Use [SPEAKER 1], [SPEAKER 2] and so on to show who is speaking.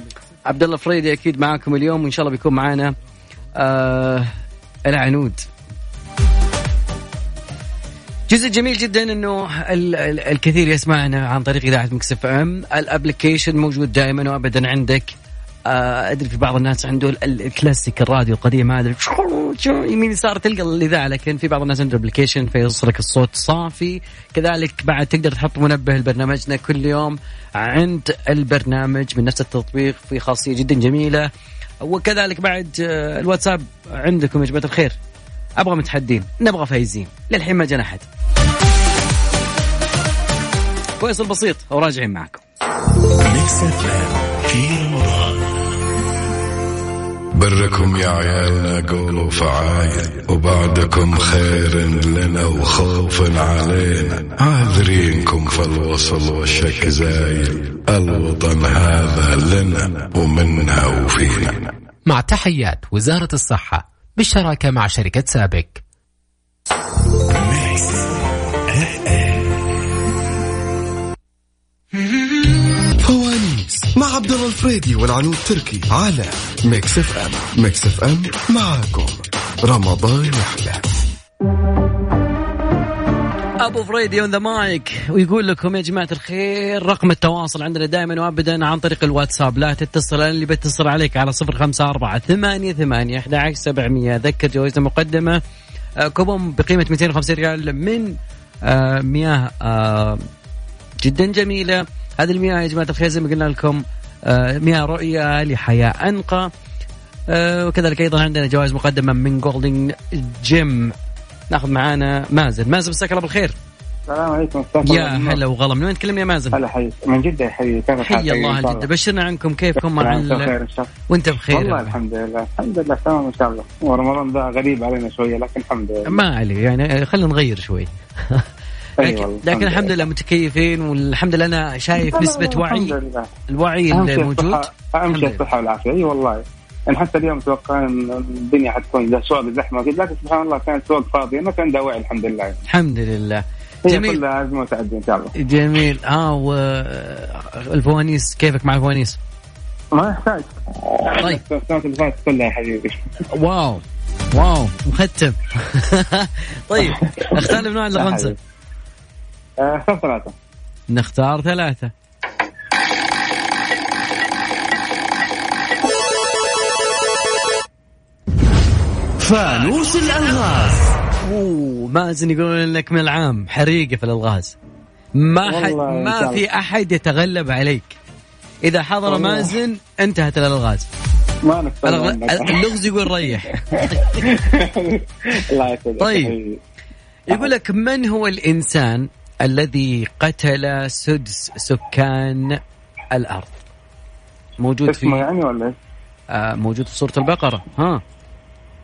[SPEAKER 1] عبد الله فريدي أكيد معاكم اليوم وإن شاء الله بيكون معانا آه العنود. جزء جميل جدا إنه ال- ال- الكثير يسمعنا عن طريق إذاعة مكسف إم. الأبلكيشن موجود دائما وابدا عندك. آه أدري في بعض الناس عنده ال- ال- الكلاسيك الراديو القديم هذا. يمين يسار تلقى الإذاعة لكن في بعض الناس عنده أبلكيشن فيوصلك الصوت صافي. كذلك بعد تقدر تحط منبه لبرنامجنا كل يوم عند البرنامج من نفس التطبيق في خاصية جدا جميلة. وكذلك بعد آه، الواتساب عندكم يا جماعة الخير. أبغى متحدين نبغى فايزين. للحين ما جانا احد كويس البسيط وراجعين معكم.
[SPEAKER 2] بركم يا عيالنا قولوا فعايل وبعدكم خير لنا وخوف علينا. عاذرينكم في الوصل والشك زايل. الوطن هذا لنا ومنها وفينا.
[SPEAKER 3] مع تحيات وزارة الصحة بالشراكة مع شركة سابك.
[SPEAKER 4] فوانيس مع عبد الله الفريدي والعنود تركي على ميكس اف ام ميكس اف ام معاكم. رمضان يحلى.
[SPEAKER 1] أبو فريدي اون ذا مايك ويقول لكم يا جماعة الخير رقم التواصل عندنا دائما وابدا عن طريق الواتساب. لا تتصل أنا اللي بتصل عليك على صفر خمسة أربعة ثمانية ثمانية أحد عشر سبعمية. ذكر جوائزنا مقدمة. آه، كوبون بقيمة 250 ريال من آه، مياه آه، جدا جميلة. هذه المياه يا جماعة الخير زي ما قلنا لكم مياه رؤية لحياة أنقى. آه، وكذلك أيضا عندنا جوائز مقدمة من جولدن جيم ناخذ معانا مازن. مازن مساك الله بالخير.
[SPEAKER 5] السلام عليكم
[SPEAKER 1] يا. هلا وغلا. من وين تكلمني يا مازن؟
[SPEAKER 5] هلا حي من جدة حبيبي كيف
[SPEAKER 1] حي الله
[SPEAKER 5] إن شاء
[SPEAKER 1] الجدة بشرنا عنكم. كيفكم؟ مع ال... وأنت بخير
[SPEAKER 5] والله الحمد لله. الحمد لله تمام إن شاء الله. ورمضان ده غريب علينا شوية لكن الحمد لله.
[SPEAKER 1] ما عليه يعني خلينا نغير شوي. لكن,
[SPEAKER 5] والله،
[SPEAKER 1] لكن الحمد لله متكيفين والحمد لله أنا شايف نسبة وعي الوعي الموجود. أهم
[SPEAKER 5] شيء. الصحة والعافية. اي والله. يعني حتى اليوم توقع إن الدنيا حتكون سوق زحمة كذا لكن سبحان الله كانت سوق فاضيه ما كان داوي الحمد لله.
[SPEAKER 1] الحمد لله. جميل.
[SPEAKER 5] كلها ازمه وتعدي إن شاء الله.
[SPEAKER 1] جميل. آه والفوانيس كيفك مع الفوانيس؟
[SPEAKER 5] ما يحتاج.
[SPEAKER 1] طيب.
[SPEAKER 5] اللي فاتت كلها يا حبيبي.
[SPEAKER 1] واو. واو. مختم. طيب. اختار من
[SPEAKER 5] حبيبي. آه، اختار ثلاثة.
[SPEAKER 1] نختار ثلاثة.
[SPEAKER 6] فانوس الألغاز.
[SPEAKER 1] أوه مازن يقولون لك من العام. حريقة في الألغاز. ما حد ما في أحد يتغلب عليك. إذا حضر
[SPEAKER 5] والله.
[SPEAKER 1] مازن انتهت الألغاز.
[SPEAKER 5] ما
[SPEAKER 1] الغ-. اللغز يقول ريح.
[SPEAKER 5] الله
[SPEAKER 1] طيب. يقول لك من هو الإنسان الذي قتل سدس سكان الأرض؟ موجود
[SPEAKER 5] اسمه
[SPEAKER 1] في
[SPEAKER 5] يعني ولا إيش؟
[SPEAKER 1] آه موجود في سورة البقرة. ها.